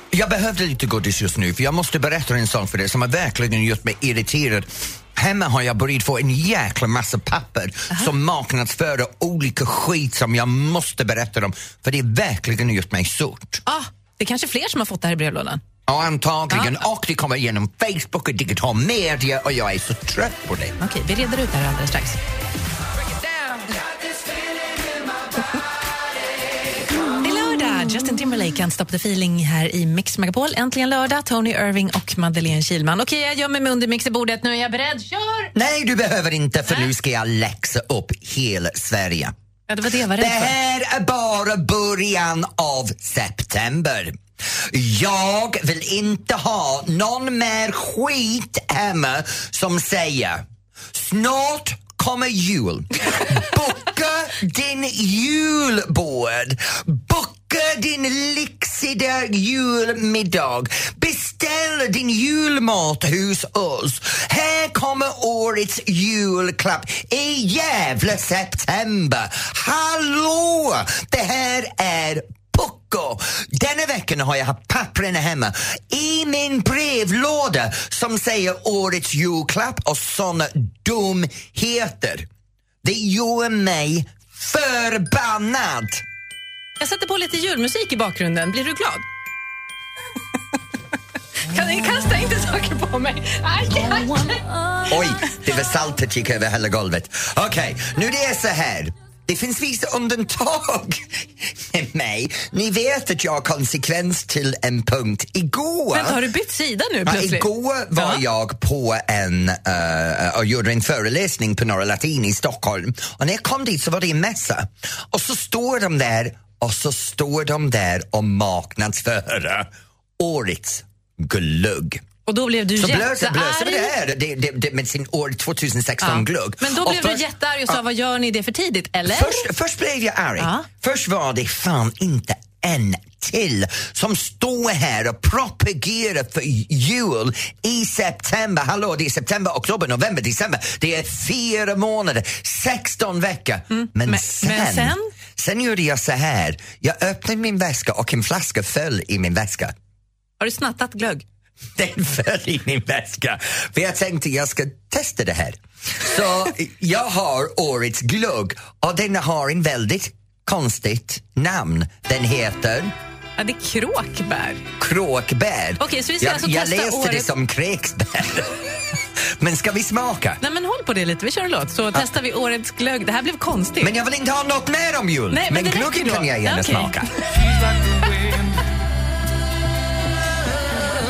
Jag behövde lite godis just nu för jag måste berätta en sak för dig som har verkligen gjort mig irriterad. Hemma har jag börjat få en jäkla massa papper som marknadsför olika skit som jag måste berätta om för det har verkligen gjort mig surt. Ah, det är kanske fler som har fått det här i brevlådan. Ja, antagligen. Och det kommer genom Facebook och digital media och jag är så trött på det. Okej, vi reder ut det här alldeles strax. Det är lördag. Justin Timberlake, Can't Stop the Feeling här i Mix Megapol. Äntligen lördag, Tony Irving och Madeleine Kilman. Okej, jag gömmer mig under mixerbordet. Nu är jag beredd. Kör! Nej, du behöver inte för nu ska jag läxa upp hela Sverige. Ja, det var det jag var Det rädd för. här är bara början av september. Jag vill inte ha någon mer skit hemma som säger snart kommer jul. Boka din julbord. Boka din lyxiga julmiddag. Beställ din julmat hos oss. Här kommer årets julklapp i jävla september. Hallå! Det här är Pucko. Denna veckan har jag haft pappren hemma i min brevlåda som säger årets julklapp och såna dumheter. Det gör mig Förbannad! Jag sätter på lite julmusik i bakgrunden. Blir du glad? kan ni kasta inte saker på mig? Aj, aj, aj. Oj, det var saltet gick över hela golvet. Okej, nu det är så här. Det finns vissa undantag med mig. Ni vet att jag har konsekvens till en punkt. Igår... Vänta, har du bytt sida nu Ja, plötsligt? igår var Ja. jag på en eh, och gjorde en föreläsning på Norra Latin i Stockholm. Och när jag kom dit så var det en mässa. Och så står de där och så står de där och marknadsför årets glögg. Och då blev du Så blöser jättearg. Mm. blöser vi det här det, det, det, med sin år 2016-glögg. Men då Och blev för- du jättearg och sa, vad gör ni det för tidigt? Eller? Först, först blev jag arg. Ja. Först var det fan inte en till som står här och propagerar för jul i september. Hallå, det är september, oktober, november, december. Det är fyra månader, 16 veckor. Men, Mm. men- sen, men sen? sen gjorde jag så här. Jag öppnade min väska och en flaska föll i min väska Har du snattat glögg? den föll i min väska. För jag tänkte jag ska testa det här. Så jag har årets glögg och den har en väldigt konstigt namn. Den heter Ja, det är kråkbär. kråkbär. Okej, så vi ska jag, alltså jag testa läste det årets- som kräksbär. Men ska vi smaka? Nej, men håll på det lite. Vi kör en låt, så testar vi årets glögg. Det här blev konstigt. Men jag vill inte ha något mer om jul. Nej, men det räcker glöggen då. kan jag gärna Okej. smaka.